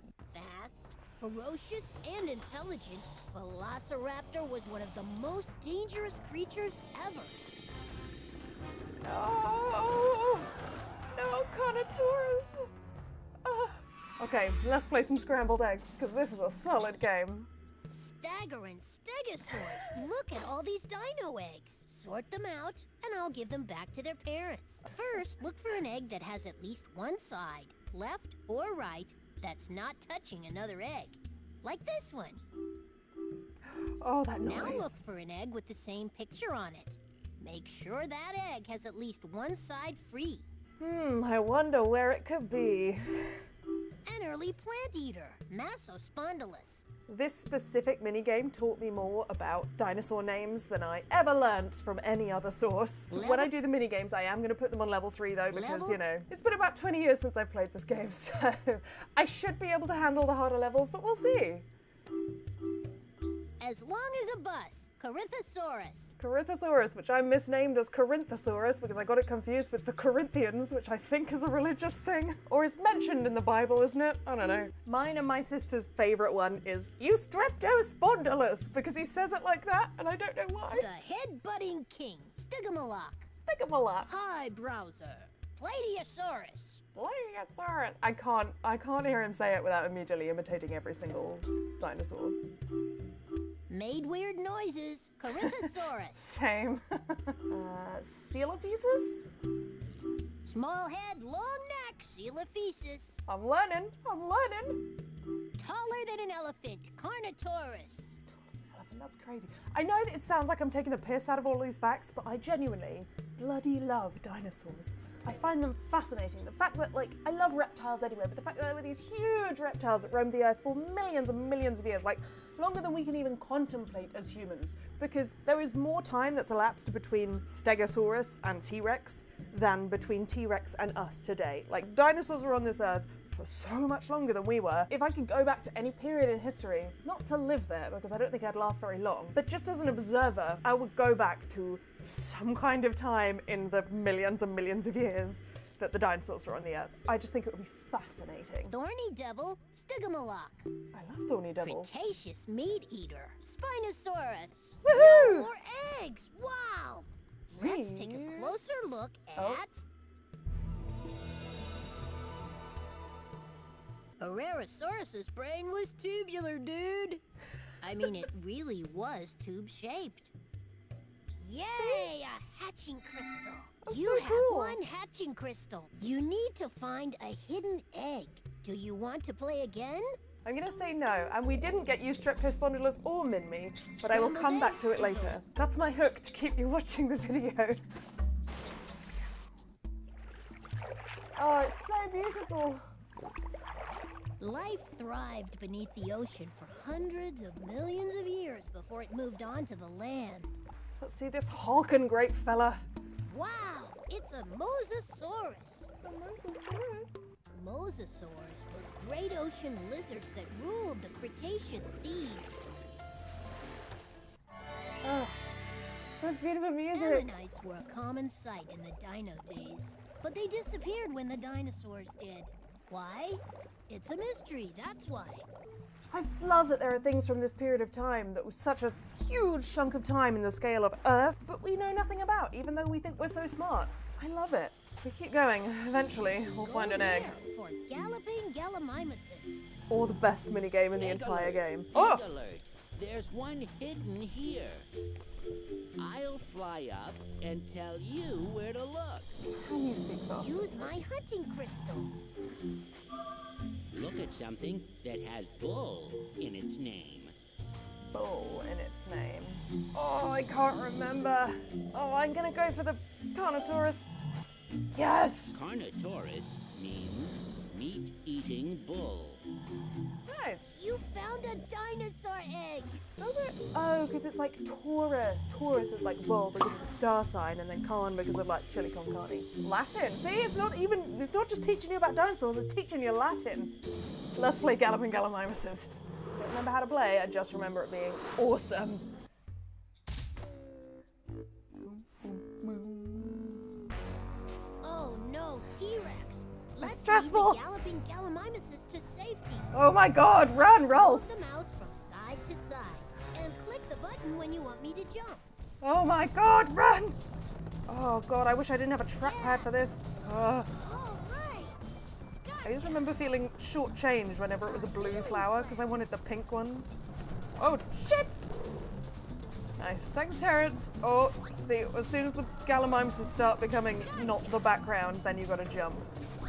Fast, ferocious, and intelligent, Velociraptor was one of the most dangerous creatures ever. No! No, Connor, Carnotaurus. Ah. okay, let's play some scrambled eggs because this is a solid game. Stagger and Stegosaurus, look at all these dino eggs. Sort them out, and I'll give them back to their parents. First, look for an egg that has at least one side, left or right, that's not touching another egg. Like this one. Oh, that noise. Now look for an egg with the same picture on it. Make sure that egg has at least one side free. Hmm, I wonder where it could be. An early plant eater, Massospondylus. This specific minigame taught me more about dinosaur names than I ever learnt from any other source. When I do the minigames, I am going to put them on level 3 though, because, Level? you know, it's been about 20 years since I've played this game, so I should be able to handle the harder levels, but we'll see. As long as a bus, Corythosaurus. Corythosaurus, which I misnamed as Corinthosaurus because I got it confused with the Corinthians, which I think is a religious thing. Or is mentioned in the Bible, isn't it? I don't know. Mine and my sister's favourite one is Eustreptospondylus because he says it like that and I don't know why. The head-butting king, Stygimoloch. Stick him a lot. Hi, browser. Pladiosaurus. Plesiosaurus. I can't I can't hear him say it without immediately imitating every single dinosaur. Made weird noises, Corythosaurus. Same. uh, Coelophysis? Small head, long neck, Coelophysis. I'm learning. I'm learning. Taller than an elephant, Carnotaurus. elephant. That's crazy. I know that it sounds like I'm taking the piss out of all these facts, but I genuinely bloody love dinosaurs. I find them fascinating. The fact that, like, I love reptiles anyway, but the fact that there were these huge reptiles that roamed the earth for millions and millions of years, like, longer than we can even contemplate as humans, because there is more time that's elapsed between Stegosaurus and T Rex than between T Rex and us today. Like, dinosaurs were on this earth for so much longer than we were. If I could go back to any period in history, not to live there because I don't think I'd last very long, but just as an observer, I would go back to some kind of time in the millions and millions of years that the dinosaurs were on the earth. I just think it would be fascinating. Thorny devil, Stygimoloch. I love Thorny Devil. Cretaceous meat eater, Spinosaurus. Woohoo! More eggs! Wow! Let's take a closer look oh. at. Oh. Herrerasaurus's brain was tubular, dude. I mean, it really was tube shaped. Yay! A hatching crystal. That's you so have cool. one hatching crystal. You need to find a hidden egg. Do you want to play again? I'm gonna say no, and we didn't get Eustreptospondylus or Minmi, but I will come back to it later. That's my hook to keep you watching the video. Oh, it's so beautiful. Life thrived beneath the ocean for hundreds of millions of years before it moved on to the land. Let's see this hulking great fella. Wow, it's a Mosasaurus. A Mosasaurus? Mosasaurs were great ocean lizards that ruled the Cretaceous seas. Oh, such beautiful music. Ammonites were a common sight in the dino days, but they disappeared when the dinosaurs did. Why? It's a mystery, that's why. I love that there are things from this period of time that was such a huge chunk of time in the scale of Earth, but we know nothing about, even though we think we're so smart. I love it. We keep going. Eventually, we'll find an egg. For galloping Gallimimuses. Or the best minigame in the entire Egg game. alert, Oh! alert. There's one hidden here. I'll fly up and tell you where to look. Can you speak fast? Use my hunting crystal. Look at something that has bull in its name. Bull in its name. Oh, I can't remember. Oh, I'm gonna go for the Carnotaurus. Yes! Carnotaurus means meat-eating bull. You found a dinosaur egg. Does it? Oh, because it's like Taurus. Taurus is like bull because of the star sign, and then Khan because of like chili con carne. Latin. See, it's not even. It's not just teaching you about dinosaurs. It's teaching you Latin. Let's play Galloping Gallimimuses. Don't remember how to play. I just remember it being awesome. Stressful. galloping Gallimimuses to safety. Oh my God! Run, Rolf! Move the mouse from side to side. And click the button when you want me to jump. Oh my God! Run! Oh God! I wish I didn't have a trackpad for this. Right. I just remember feeling shortchanged whenever it was a blue flower because I wanted the pink ones. Oh, shit! Nice. Thanks, Terrence. Oh, see, as soon as the Gallimimuses start becoming not the background, then you gotta jump.